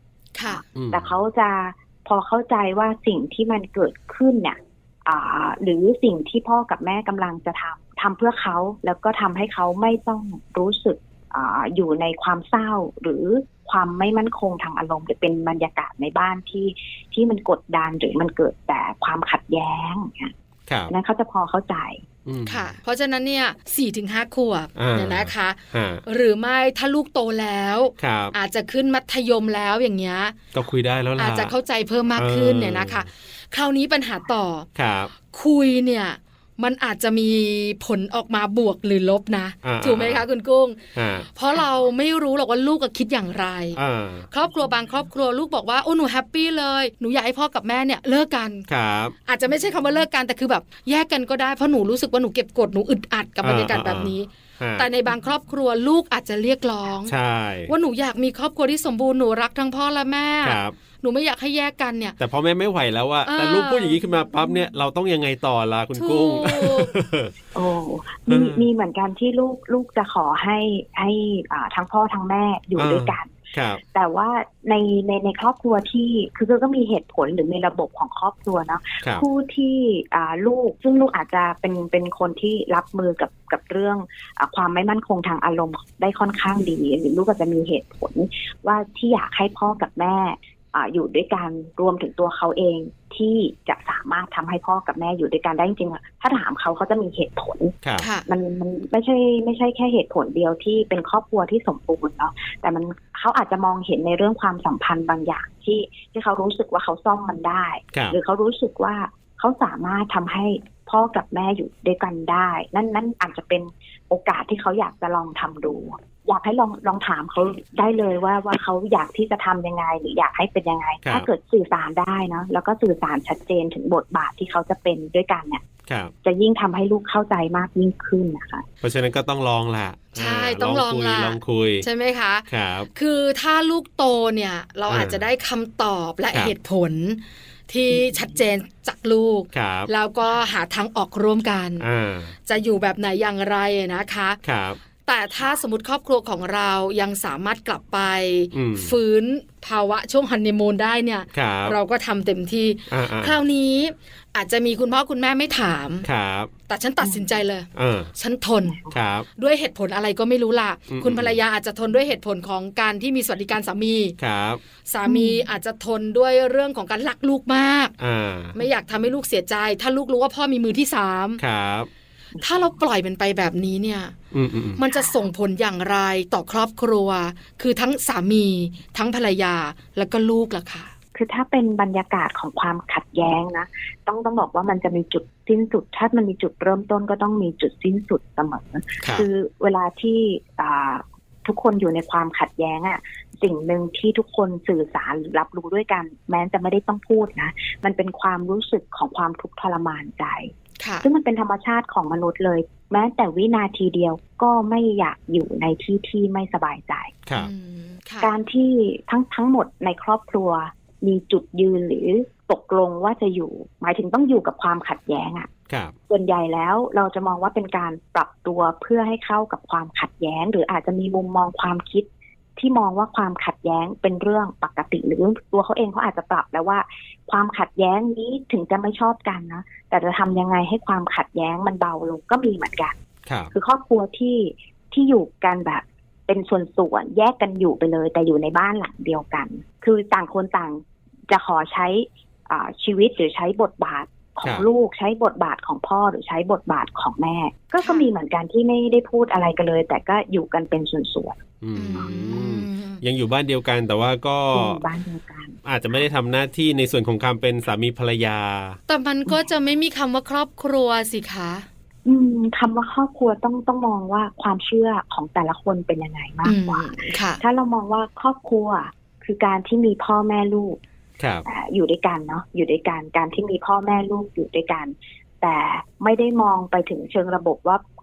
ค่ะ อืม แต่เขาจะพอเข้าใจว่าสิ่งที่มันเกิดขึ้นเนี่ยอ่าหรือสิ่งที่พ่อกับแม่กำลังจะทำทำเพื่อเขาแล้วก็ทำให้เขาไม่ต้องรู้สึกอาอยู่ในความเศร้า หรือความไม่มั่นคงทางอารมณ์หรือเป็นบรรยากาศในบ้านที่ที่มันกดดันหรือมันเกิดแต่ความขัดแย้งเนี่ย ครับ นั้นเขาจะพอเข้าใจ อืม ค่ะ เพราะฉะนั้นเนี่ยสี่ถึงห้าขวบ อ่า เนี่ยนะคะ ฮะ หรือไม่ถ้าลูกโตแล้ว ครับ อาจจะขึ้นมัธยมแล้วอย่างเงี้ย ก็คุยได้แล้วล่ะ อาจจะเข้าใจเพิ่มมากขึ้น เออ เนี่ยนะคะ คราวนี้ปัญหาต่อ ครับ คุยเนี่ย มันอาจจะมีผลออกมาบวกหรือลบนะ อ่า ถูกไหมคะคุณกุ้ง อ่า เพราะเราไม่รู้หรอกว่าลูกอะคิดอย่างไร อ่า ครอบครัวบางครอบครัวลูกบอกว่าโอ้หนูแฮปปี้เลย หนูอยากให้พ่อกับแม่เนี่ยเลิกกัน ครับ อาจจะไม่ใช่คำว่าเลิกกันแต่คือแบบแยกกันก็ได้เพราะหนูรู้สึกว่าหนูเก็บกดหนูอึดอัดกับบรรยากาศแบบนี้ ฮะ แต่ในบางครอบครัวลูกอาจจะเรียกร้อง ใช่ ว่าหนูอยากมีครอบครัวที่สมบูรณ์หนูรักทั้งพ่อและแม่ ครับ หนูไม่อยากให้แยกกันเนี่ย แต่พอแม่ไม่ไหวแล้วอะ เออ แต่ลูกพูดอย่างนี้ขึ้นมาปั๊บเนี่ยเราต้องยังไงต่อล่ะคุณ ถู กุ้งก โอ้มี เออ มีเหมือนกันที่ลูกลูกจะขอให้ให้อ่าทั้งพ่อทั้งแม่อยู่ อ่า ด้วยกัน ครับ แต่ว่าในในในครอบครัวที่คือก็มีเหตุผลหรือมีระบบของครอบครัวเนาะ ครับ คู่ที่อ่าลูกซึ่งลูกอาจจะเป็นเป็นคนที่รับมือกับกับเรื่องอาความไม่มั่นคงทางอารมณ์ได้ค่อนข้างดีหรือลูกอาจจะมีเหตุผลว่าที่อยากให้พ่อกับแม่อ่าอยู่ด้วยกันรวมถึงตัวเขาเองที่จะสามารถทำให้พ่อกับแม่อยู่ด้วยกันได้จริงๆอะถ้าถามเขาเขาจะมีเหตุผล ครับ ค่ะ มันมันไม่ใช่ไม่ใช่แค่เหตุผลเดียวที่เป็นครอบครัวที่สมบูรณ์เนาะแต่มันเขาอาจจะมองเห็นในเรื่องความสัมพันธ์บางอย่างที่ที่เขารู้สึกว่าเขาซ่อมมันได้ ครับ หรือเขารู้สึกว่าเขาสามารถทำให้พ่อกับแม่อยู่ด้วยกันได้ นั่นนั่นอาจจะเป็นโอกาสที่เขาอยากจะลองทำดู อยากให้ลองลองถามเขาได้เลยว่าว่าเขาอยากที่จะทำยังไง หรืออยากให้เป็นยังไง ครับ ถ้าเกิดสื่อสารได้เนาะแล้วก็สื่อสารชัดเจนถึงบทบาทที่เขาจะเป็นด้วยกันเนี่ย ครับ จะยิ่งทำให้ลูกเข้าใจมากยิ่งขึ้นนะคะ เพราะฉะนั้นก็ต้องลองล่ะ ใช่ า ต้องลอง คุย ล่ะ ลองคุย ใช่ไหมคะ ครับ คือถ้าลูกโตเนี่ยเราอาจจะได้คำตอบและ ครับ เหตุผล ที่ชัดเจนจากลูก ครับ แล้วก็หาทางออกร่วมกัน อ่า จะอยู่แบบไหนอย่างไรนะคะ ครับ แต่ แต่ถ้าสมมติครอบครัวของเรายังสามารถกลับไป อืม ฟื้นภาวะช่วงฮันนีมูนได้เนี่ย ครับ เราก็ทำเต็มที่ อ่าอ่า คราวนี้อาจจะมีคุณพ่อคุณแม่ไม่ถาม ครับ แต่ฉันตัดสินใจเลย อ่า ฉันทน ครับ ด้วยเหตุผลอะไรก็ไม่รู้ล่ะ อืม คุณภรรยาอาจจะทนด้วยเหตุผลของการที่มีสวัสดิการสามี ครับ สามีอาจจะทนด้วยเรื่องของการรักลูกมาก อ่า ไม่อยากทำให้ลูกเสียใจ ถ้าลูกรู้ว่าพ่อมีมือที่สาม ครับ ถ้าเราปล่อยมันไปแบบนี้เนี่ย อืมอืมอืม มันจะส่งผลอย่างไรต่อครอบครัว คือทั้งสามี ทั้งภรรยาแล้วก็ลูกล่ะค่ะ คือถ้าเป็นบรรยากาศของความขัดแย้งนะต้องต้องบอกว่ามันจะมีจุดสิ้นสุด ถ้ามันมีจุดเริ่มต้นก็ต้องมีจุดสิ้นสุดเสมอ ครับ คือเวลาที่อ่าทุกคนอยู่ในความขัดแย้งอะสิ่งหนึ่งที่ทุกคนสื่อสารหรือรับรู้ด้วยกัน แม้จะไม่ได้ต้องพูดนะ มันเป็นความรู้สึกของความทุกข์ทรมานใจ ค่ะ ซึ่งมันเป็นธรรมชาติของมนุษย์เลย แม้แต่วินาทีเดียวก็ไม่อยากอยู่ในที่ที่ไม่สบายใจ ครับ อืมค่ะ การที่ทั้งทั้งหมดในครอบครัว มีจุดยืนหรือตกลงว่าจะอยู่ หมายถึงต้องอยู่กับความขัดแย้งอะ ครับ ส่วนใหญ่แล้วเราจะมองว่าเป็นการปรับตัวเพื่อให้เข้ากับความขัดแย้ง หรืออาจจะมีมุมมองความคิด ที่มองว่าความขัดแย้งเป็นเรื่องปกติ หรือตัวเขาเองเขาอาจจะปรับแล้วว่า ความขัดแย้งนี้ถึงจะไม่ชอบกันนะแต่จะทำยังไงให้ความขัดแย้งมันเบาลงก็มีเหมือนกัน ครับ คือครอบครัวที่ที่อยู่กันแบบเป็นส่วนๆแยกกันอยู่ไปเลย แต่อยู่ในบ้านหลังเดียวกัน คือต่างคนต่างจะขอใช้อ่าชีวิตหรือใช้บทบาทของลูกใช้บทบาทของพ่อหรือใช้บทบาทของแม่ ก็ก็มีเหมือนกันที่ไม่ได้พูดอะไรกันเลย แต่ก็อยู่กันเป็นส่วน อื อื ม ม ยังอยู่บ้านเดียวกันแต่ว่าก็ ๆอยู่บ้านเดียวกัน อาจจะไม่ได้ทำหน้าที่ในส่วนของความเป็นสามีภรรยา แต่มันก็จะไม่มีคำว่าครอบครัวสิคะ อืมคำว่าครอบครัวต้องต้องมองว่าความเชื่อของแต่ละคนเป็นยังไงมากกว่า อืมค่ะ ถ้าเรามองว่าครอบครัวคือการที่มีพ่อแม่ลูก ครับ อ่าอยู่ด้วยกันเนาะอยู่ด้วยกันการที่มีพ่อแม่ลูกอยู่ด้วยกัน แต่ไม่ได้มองไปถึงเชิงระบบว่า